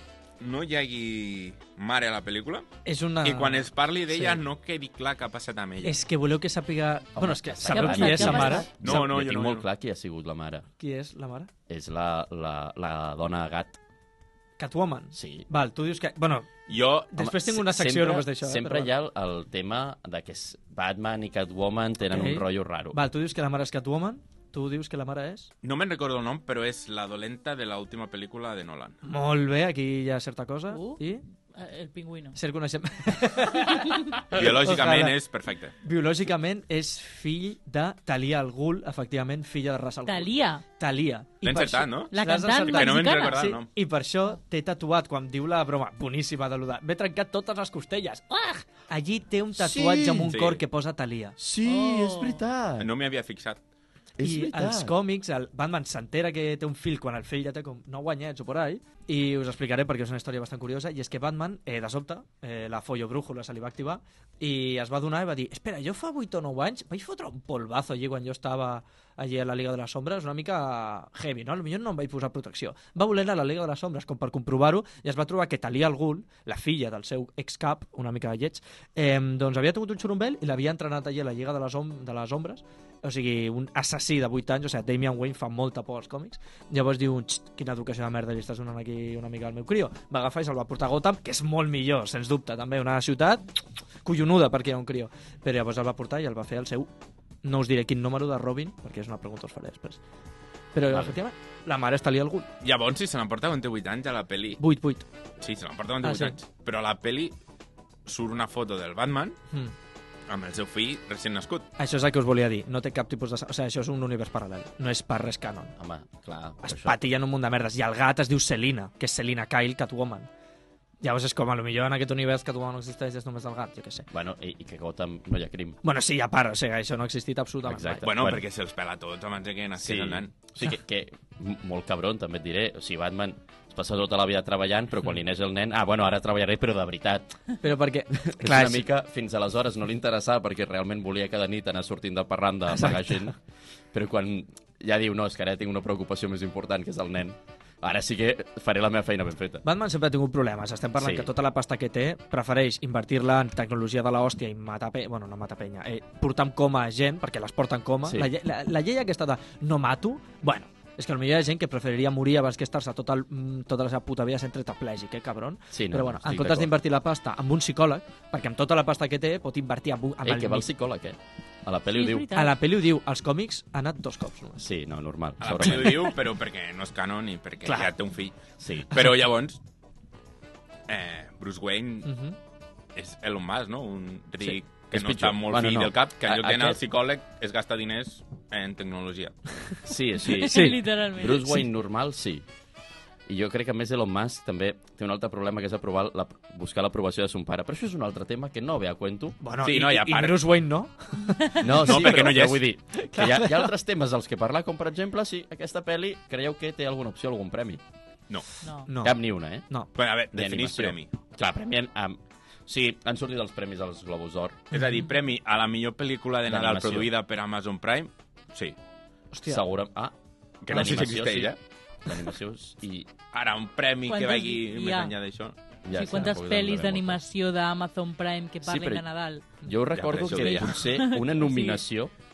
no hi hagi mare a la pel·lícula És una... i quan es parli d'ella Ah, sí. no quedi clar què ha passat amb ella. És que voleu que sàpiga... Home, bueno, és que està sabeu clar, qui està és la clar. mare? No, Sap- no, jo jo tinc no, molt jo no. clar qui ha sigut la mare. Qui és la mare? És la, la, la dona gat. Catwoman. Sí. Val, tu dius que... Bueno, Jo, després Home, tinc una se- secció només d'això. eh, Sempre però- hi ha el, el tema de que s- Batman i Catwoman tenen Ok. okay. un rotllo raro. Val, tu dius que la mare és Catwoman? Tu dius que la mare és? no me'n recordo el nom, però és la dolenta de l'última pel·lícula de Nolan. Molt bé, aquí hi ha certa cosa. Uh. I El pingüino. cert coneixem... Biològicament Eh, Ojalà. és perfecte. Biològicament és fill de Talia al Ghul, efectivament, filla de Ras al Ghul. Thalia, Talia. I L'he per encertat, això- no? la L'has cantant encertat. Que no m'he mexicana. recordat. Sí, el nom. i per això té tatuat, quan diu la broma boníssima de l'Uda, m'he trencat totes les costelles. Ah! Allí té un tatuatge Sí! amb un Sí. cor que posa Talia. Sí, Oh. veritat. No m'hi havia fixat. I als còmics, el Batman s'entera que té un fill quan el fill ja té com 9 anyets o por ahí, i us explicaré perquè és una història bastant curiosa, i és que Batman, eh, de sobte, eh, la follo brújula se li va activar, i es va donar i va dir, espera, jo fa 8 o 9 anys vaig fotre un polvazo allí quan jo estava allí a la Liga de les Sombres, una mica heavy, no? Potser no em vaig posar protecció. Va voler anar a la Liga de les Sombres com per comprovar-ho i es va trobar que Talia al Ghul, la filla del seu excap, una mica lleig, eh, doncs havia tingut un xurumbel i l'havia entrenat allí a la Lliga de les, Om de les Ombres o sigui, un assassí de 8 anys, o sigui, Damian Wayne fa molta por als còmics, llavors diu, "Xt, quina educació de merda li estàs donant aquí una mica al meu crio. Va agafar i se'l va portar a Gotham, que és molt millor, sens dubte, també, una ciutat collonuda perquè hi ha un crio. Però llavors el va portar i el va fer el seu, no us diré quin número de Robin, perquè és una pregunta que us faré després. Però, Vale. efectivament, la mare està li algú. Llavors, si se n'emporta quan té 8 anys a la pel·li... 8, 8. Sí, se n'emporta quan té Ah, 8 sí. anys. Però a la pel·li surt una foto del Batman Mm. amb el seu fill recent nascut. Això és el que us volia dir. No té cap tipus de... O sigui, això és un univers paral·lel. No és per res canon. Home, clar. es això- patillen un munt de merdes. I el gat es diu Selina, que és Selina Kyle Catwoman. Llavors és com, a lo millor en aquest univers Catwoman no existeix, és només el gat, jo què sé. Bueno, i, i que Gotham no hi ha crim. Bueno, sí, a part, o sigui, això no ha existit absolutament Exacte. Bueno, Bueno. bueno, perquè se'ls pela tots abans de que nasqués el nen. sí que, que m- molt cabron, també et diré. O sigui, Batman es passa tota la vida treballant, però quan li neix el nen... Ah, bueno, ara treballaré, però de veritat. mai. Però perquè... És clar, una mica, fins aleshores no li interessava perquè realment volia cada nit anar sortint de parranda a pagar gent, però quan ja diu, no, és que ara tinc una preocupació més important, que és el nen, ara sí que faré la meva feina ben feta. Batman sempre ha tingut problemes. Estem parlant Sí. sí. que tota la pasta que té prefereix invertir-la en tecnologia de la hòstia i matar pe... Bueno, no matar penya. Eh, portar en coma a gent, perquè les porta en coma. Sí. Sí. La, lle- la, la llei aquesta de no mato, bueno, és que potser hi ha gent que preferiria morir abans que estar-se tota, el, mm, tota la seva puta vida sent tetraplègic, eh, cabron? Sí, no, Però bueno, estic en comptes d'acord. d'invertir la pasta amb un psicòleg, perquè amb tota la pasta que té pot invertir amb, un- amb Ei, que el... va el mig. psicòleg, eh? A la pel·li ho Sí, és diu... veritat. A la pel·li ho diu, als còmics ha anat dos cops només. Sí, no, normal, A la pel·li ho segurament. diu, però perquè no és canon i perquè Clar. Clar. ja té un fill. Sí. Però llavors, eh, Bruce Wayne Uh -huh. és Elon Musk, no? Un ric Mhm. Sí. sí. que És no està pitjor. molt Bueno, bueno, fill no. no. del cap, que A- en lloc d'anar al aquest- psicòleg es gasta diners en tecnologia. Sí, sí. Sí. Literalment. Bruce Wayne normal, sí. I jo crec que a més Elon Musk també té un altre problema que és aprovar la, buscar l'aprovació de son pare. Però això és un altre tema que no ve a cuento. Bueno, Sí, i, no, i a i part- Bruce Wayne no. No, sí, perquè però no hi és. Vull dir, que hi ha, hi ha altres temes dels que parlar, com per exemple si aquesta pel·li creieu que té alguna opció, algun premi. No. No. No. Cap ni una, eh? No. Bueno, a veure, Ni definís animació. premi. Clar, premi... En, um, sí, han sortit els premis als Globus d'Or. És a dir, premi a la millor pel·lícula de Nadal Mhm. D'animació. produïda per Amazon Prime, sí. Hòstia. Segura... Ah, Que no sé si d'animació, existeix, sí. eh? D'animació és- i... Ara, un premi Quantes que vagi hi més ha? enllà d'això. Ja, sí, sí, quantes tampoc pel·lis donaré moltes. d'animació d'Amazon Prime que Sí, parlen però- de Nadal. Jo recordo això ja, que ho deia. potser una nominació...